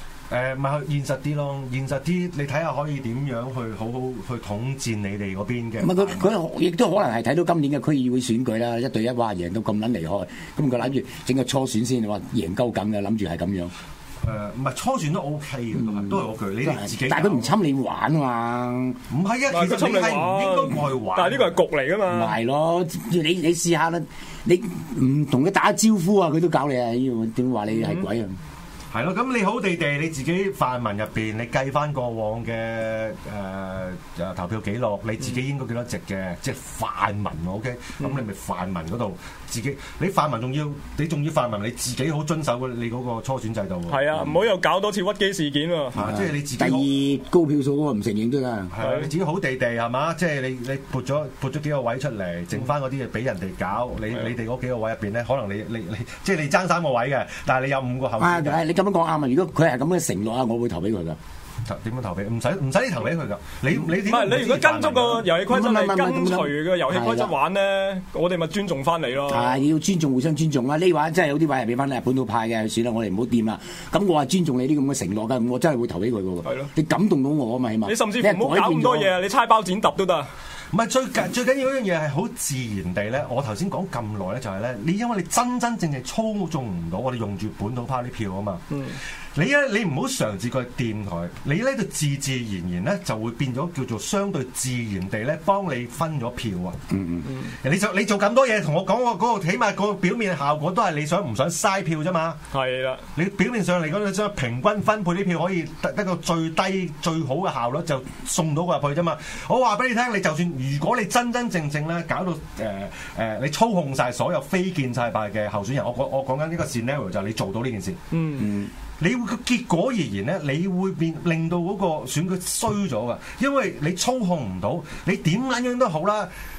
誒咪去現實啲咯，現實啲你睇下可以點樣去好好去統戰你哋嗰邊嘅。唔 係佢佢亦啊都可能係睇到今年嘅區議會選舉啦，一對一哇贏到咁撚厲害，咁佢諗住整個初選先，哇贏鳩緊嘅，諗住係咁樣。誒唔係初選都 OK 嘅，都係都係嗰句，你哋自己搞。嗯但係佢唔侵你玩嘛，唔係啊，但其係佢實侵你你係唔應該玩去玩。但係呢個係局嚟噶唔嘛。係咯？你你試下啦，你唔同佢打招呼啊，佢都搞你啊！要點話嗯你係鬼啊？係咯，咁你好地地你自己泛民入邊，你計翻過往嘅誒誒投票記錄，你自己應該幾多席嗯嘅，即係泛民 OK，咁、你咪泛民嗰度自己，你泛民仲要你仲要泛民你自己好遵守你嗰個初選制度喎。嗯係啊，唔好又搞多次屈機事件喎。啊，即係你自己好。第二高票數嗰個唔承認都得。係啊你自己好地地係嘛？即係你你撥咗撥咗幾個位出嚟，剩翻嗰啲嘢俾人哋搞。你係啊你哋嗰幾個位入邊咧，可能你你你即係你爭三個位嘅，但係你有五個候啊！選係人，你咁樣講啱啊！如果佢係咁嘅承諾啊，我會投俾佢噶。投點樣投俾？唔使唔使你投俾佢㗎。你你唔點係解你如果跟足個遊戲規則，唔係唔係你唔係跟隨個遊戲規係則啦玩咧，我哋咪尊重翻你咯。啊！要尊重，互相尊重啦。啊呢話真係有啲位係俾翻日本土派嘅，算啦，我哋唔好掂啦。咁我話尊重你啲咁嘅承諾㗎，我真係會投俾佢嘅係喎咯。你感動到我啊嘛，起碼你甚至乎唔好係改搞變咁多咗嘢啊！你猜包剪揼都得啊。唔係最緊最緊要一樣嘢係好自然地咧，我頭先講咁耐咧，就係咧，你因為你真真正正操縱唔到我哋用住本土派啲票啊嘛，你咧你唔好嘗試過去掂佢，你咧就自自然然咧就會變咗叫做相對自然地咧幫你分咗票啊，嗯嗯，你就你做咁多嘢同我講我嗰個起碼個表面效果都係你想唔想嘥票啫嘛。係啦，你表面上嚟講，你想平均分配啲票可以得得個最低最好嘅效率，就送到佢入去啫嘛。我話俾你聽，你就算如果你真真正正咧搞到誒誒、呃你操控晒所有非建制派嘅候選人，我講我講緊呢個 scenario 就係你做到呢件事，嗯，你會個結果而言咧，你會變令到嗰個選舉衰咗噶，因為你操控唔到，你點撚樣都好啦。